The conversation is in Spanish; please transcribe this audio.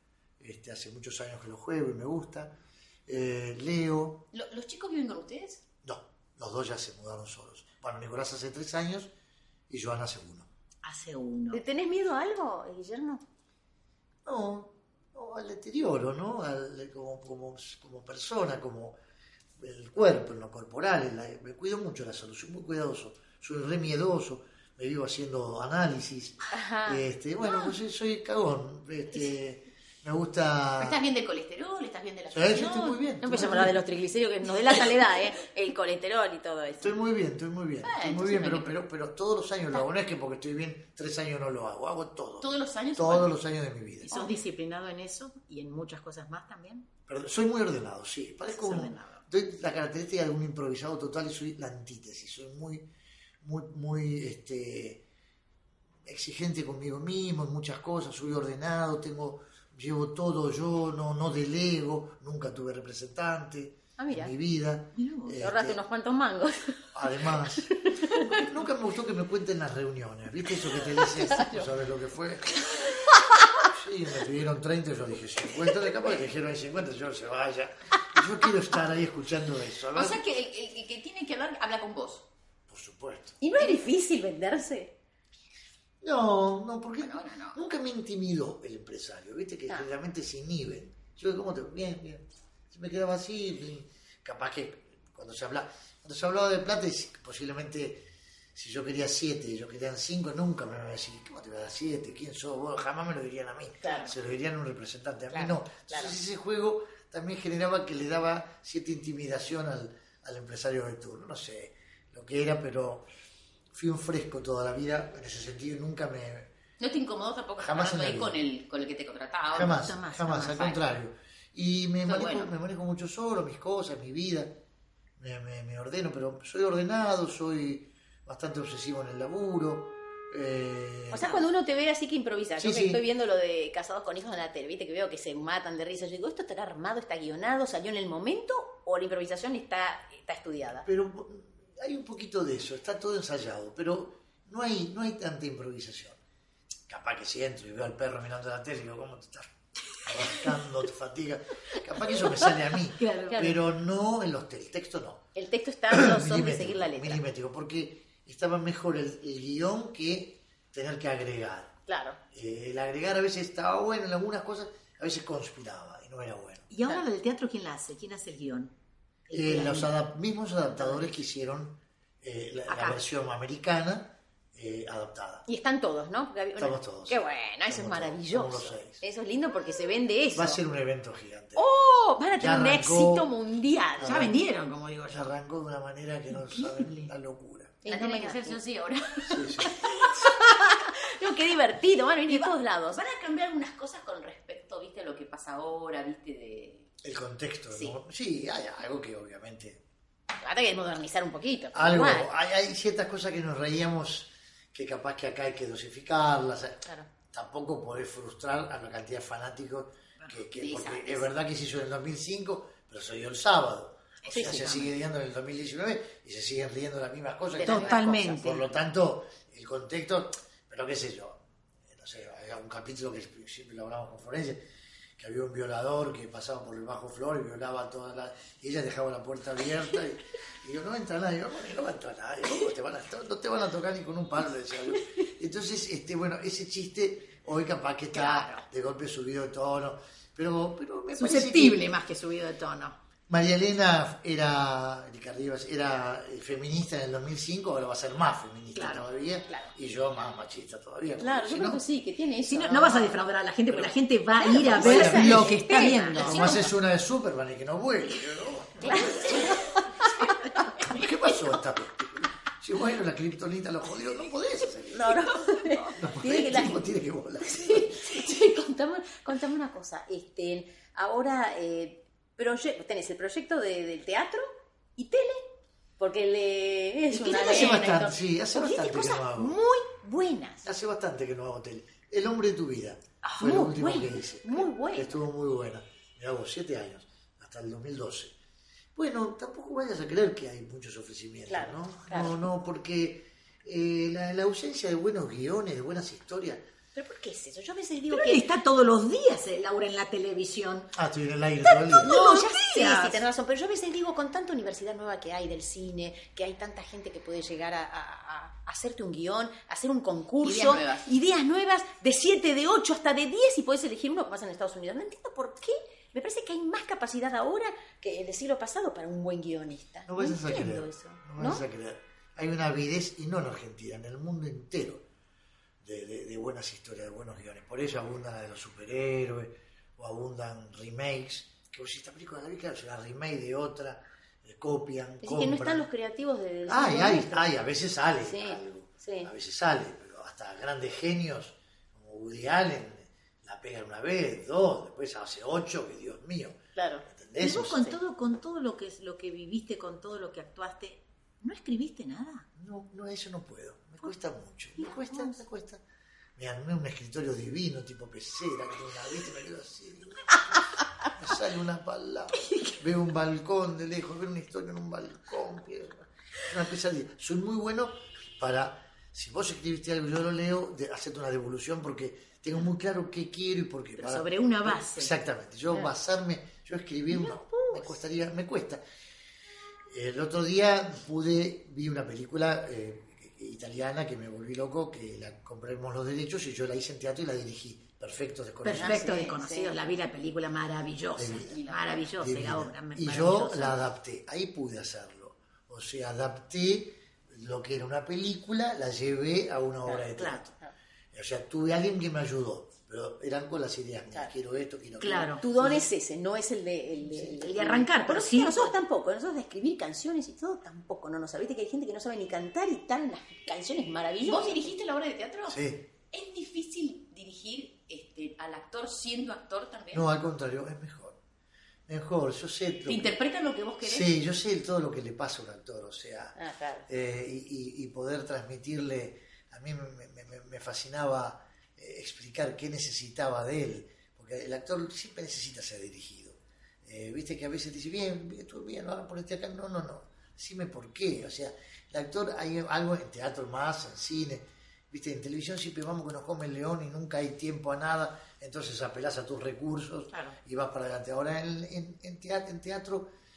Este, hace muchos años que lo juego y me gusta. eh, leo. Lo- ¿Los chicos viven con ustedes? No, los dos ya se mudaron solos. Bueno, Nicolás hace tres años y Joana hace uno. Hace uno. ¿Te tenés miedo a algo, Guillermo? No, no, al deterioro, ¿no? Al- eh, como, como, como persona, como el cuerpo, en lo corporal. en la- me cuido mucho de la salud, soy muy cuidadoso, soy re miedoso, me vivo haciendo análisis. Ah. Este, bueno, pues soy, soy cagón. Este, me ¿Estás gusta... bien del colesterol? ¿Estás bien de la Sí, sí, presión? Eh, estoy muy bien. No estoy muy empecemos a hablar de bien. los triglicéridos que nos delata la edad, ¿eh? El colesterol y todo eso. Estoy muy bien, estoy muy bien. estoy muy Ah, entonces bien, no hay pero, que- pero, pero todos los años lo hago. No es que porque estoy bien, tres años no lo hago. Hago todo. ¿Todos los años? Todos los años de mi vida. ¿Y sos disciplinado en eso y en muchas cosas más también? Perdón, soy muy ordenado, sí. Parezco Sos un- ordenado. doy la característica de un improvisado total y soy la antítesis. Soy muy, muy, muy este, exigente conmigo mismo en muchas cosas. Soy ordenado, tengo, llevo todo yo, no, no delego. Nunca tuve representante Ah, mira. en mi vida. Mira vos. Este, Te ahorraste unos cuantos mangos. Además, nunca- nunca me gustó que me cuenten las reuniones. ¿Viste eso que te dices? ¿No sabes lo que fue? Sí, me pidieron 30 y yo dije 50. De capaz que dijeron hay 50, yo se vaya. Yo quiero estar ahí escuchando eso. O ¿verdad? sea que el, el- el que tiene que hablar, habla con vos. Por supuesto. ¿Y no es difícil venderse? No, no, porque Bueno, bueno, no. nunca me intimidó el empresario, viste que Claro. generalmente se inhiben. Yo, ¿cómo te.? Bien, bien. Se me quedaba así. bien. Capaz que cuando se hablaba, cuando se hablaba de plata, es- posiblemente si yo quería siete y yo querían cinco, nunca me iban a decir, ¿cómo te voy a dar siete? ¿Quién sos vos? Jamás me lo dirían a mí. Claro. Se lo dirían a un representante. A mí Claro, no. Entonces claro. ese juego también generaba que le daba cierta intimidación al, al empresario de turno. No sé lo que era, pero fui un fresco toda la vida en ese sentido y nunca me ¿No te incomodó tampoco Jamás en hablando ahí la con vida. el, con el que te Ah, contrataba? jamás, jamás jamás, jamás. al contrario y me Qué manejo, bueno. me manejo mucho solo mis cosas mi vida me, me- me ordeno pero soy ordenado soy bastante obsesivo en el laburo eh, O sea, cuando uno te ve así que improvisa, yo que Sí, sí. estoy viendo lo de casados con hijos en la tele, viste que veo que se matan de risa, yo digo, esto estará armado, está guionado, salió en el momento o la improvisación está, está estudiada. Pero hay un poquito de eso, está todo ensayado, pero no hay, no hay tanta improvisación. Capaz que si entro y veo al perro mirando la tele y digo, ¿cómo te estás arrastrando, te fatiga? Capaz que eso me sale a mí, Claro. Claro. pero no en los textos, el texto no. El texto está a dos son de Milimétrico, seguir la letra. milimétrico, porque estaba mejor el, el guión que tener que agregar. Claro. Eh, el agregar a veces estaba bueno en algunas cosas, a veces conspiraba y no era bueno. Y ahora lo del teatro, ¿quién la hace? ¿Quién hace el guión? El Eh, guion. los adap- mismos adaptadores que hicieron eh, la, la Acá. versión americana eh, adaptada. Y están todos, ¿no? Gaby- una- Estamos todos. Qué bueno, eso Estamos es todos, maravilloso. somos los seis. Eso es lindo porque se vende eso. Va a ser un evento gigante. ¡Oh! Van a Ya tener un arrancó. éxito mundial. Ya vendieron, como digo Se yo. arrancó de una manera que no saben la locura. La no me tienen que hacer sí imagino. o sí ahora. Sí, sí. No, qué divertido, van a venir de todos lados. Van a cambiar algunas cosas con respecto, viste, a lo que pasa ahora, viste, de... El contexto. ¿no? Sí. Sí. hay algo que obviamente... Ahora hay que modernizar un poquito. pero Algo, igual. hay, hay ciertas cosas que nos reíamos que capaz que acá hay que dosificarlas. Claro. Tampoco poder frustrar a la cantidad de fanáticos que, que- Sí, porque sabes. es verdad que se hizo en el 2005, pero se dio el sábado. O Sí, sea, sí, se no. sigue riendo en el 2019 y se siguen riendo las mismas cosas. De que- las mismas Totalmente. cosas. Por lo tanto, el contexto, pero qué sé yo, no sé, hay un capítulo que siempre lo hablamos con Florencia, que había un violador que pasaba por el Bajo Flor y violaba todas las... Y ella dejaba la puerta abierta y, y yo, no entra nadie, yo, "Bueno, no va a entrar nadie, ¿cómo te van a to- no te van a tocar ni con un palo, decía yo. Entonces, este, bueno, ese chiste hoy capaz que está Claro. de golpe subido de tono, pero, pero me parece que- Susceptible más que subido de tono. María Elena era, Ricardo Rivas, era eh, feminista en el 2005, ahora va a ser más feminista Claro, todavía. Y yo más machista todavía. Claro, porque yo si creo no, que sí, que tiene eso. Si no, no vas a defraudar a la gente, porque la gente va a ir a porque ver ese es lo el que está tema. viendo. Sí, Como haces una de Superman y que no vuelve. ¿no? ¿Qué pasó esta vez? Si bueno, la kriptonita lo jodió, no podés hacer eso. No, no. No podés, Tiene que la- el tipo tiene que volar. Sí, contame, contame una cosa. Este, ahora eh, proye- tenés el proyecto de- del teatro y tele, porque le es Y una tele hace nena, bastante, entonces- sí, hace porque tiene bastante que cosas no hago. muy buenas. Hace bastante que no hago tele. El hombre de tu vida Ah, fue lo muy último buena, que hice. muy buena. Estuvo muy buena. Me hago siete años, hasta el 2012. Bueno, tampoco vayas a creer que hay muchos ofrecimientos, Claro, ¿no? claro. No, no, porque eh, la, la ausencia de buenos guiones, de buenas historias. Pero ¿por qué es eso? Yo a veces digo Pero él que está todos los días, eh, Laura, en la televisión. Ah, estoy en el aire todo el día. No, todos ya los sé, días. sí, tenés razón, pero yo a veces digo, con tanta universidad nueva que hay del cine, que hay tanta gente que puede llegar a, a- a hacerte un guión, hacer un concurso, Ideas nuevas. ideas nuevas de 7, de 8, hasta de 10 y podés elegir uno que pasa en Estados Unidos. No entiendo por qué. Me parece que hay más capacidad ahora que en el siglo pasado para un buen guionista. No vayas a entiendo creer. eso. No ¿no? vayas a creer. Hay una avidez, y no en Argentina, en el mundo entero, de, de- de buenas historias, de buenos guiones. Por eso abundan la de los superhéroes, o abundan remakes. Que vos decís, esta película la vi, claro, es una remake de otra, eh, copian, Es decir, que no están compran. los creativos de- del Ay, siglo ay, nuestro. ay, a veces sale Sí, algo. sí. A veces sale, pero hasta grandes genios como Woody Allen la pegan una vez, dos, después hace ocho, que Dios mío. Claro. Y ¿Entendés? vos O con sea, todo, con todo lo que, lo que viviste, con todo lo que actuaste, ¿no escribiste nada? No, no, eso no puedo. Ah, Me cuesta mucho. Me cuesta, me cuesta. Me armé un escritorio divino, tipo pecera, que tengo una vista y me quedo así. digo, No sale una palabra. Veo un balcón de lejos, veo una historia en un balcón. pienso, Es una pesadilla. Soy muy bueno para, si vos escribiste algo, yo lo leo, de, hacerte una devolución porque tengo muy claro qué quiero y por qué. Pero para- sobre una base. Exactamente. Yo basarme, yo escribir, no. Me costaría, me cuesta. El otro día pude, vi una película eh, italiana que me volví loco, que la compramos los derechos y yo la hice en teatro y la dirigí. Perfecto, desconocido. Perfecto, sí, desconocidos. sí. La vi la película maravillosa. Divina. Maravillosa, y la Divina. obra. Y maravillosa. yo la adapté, ahí pude hacerlo. O sea, adapté lo que era una película, la llevé a una obra de claro, teatro. O sea, tuve alguien que me ayudó, pero eran con las ideas mías. Quiero esto, quiero aquello. Claro. Tu don es ese, no es el de, el de, el de arrancar, pero Pero sí. nosotros tampoco, nosotros de escribir canciones y todo tampoco, no nos sabiste que hay gente que no sabe ni cantar y tan las canciones maravillosas. ¿Vos dirigiste la obra de teatro? Sí. ¿Es difícil dirigir este, al actor siendo actor también? No, al contrario, es mejor. Mejor, yo sé. lo ¿Te que- interpreta lo que vos querés? Sí, yo sé todo lo que le pasa a un actor, o sea, Ah, claro. eh, y, y- y poder transmitirle, a mí me, me- me- me fascinaba eh, explicar qué necesitaba de él, porque el actor siempre necesita ser dirigido. Eh, Viste que a veces dice, bien, bien, estuvo bien, ahora ponete acá. No, no, no. Decime por qué. O sea, el actor, hay algo en teatro más, en cine. Viste, en televisión siempre vamos que nos come el león y nunca hay tiempo a nada. Entonces apelás a tus recursos Claro. y vas para adelante. Ahora en, en- en teatro, en teatro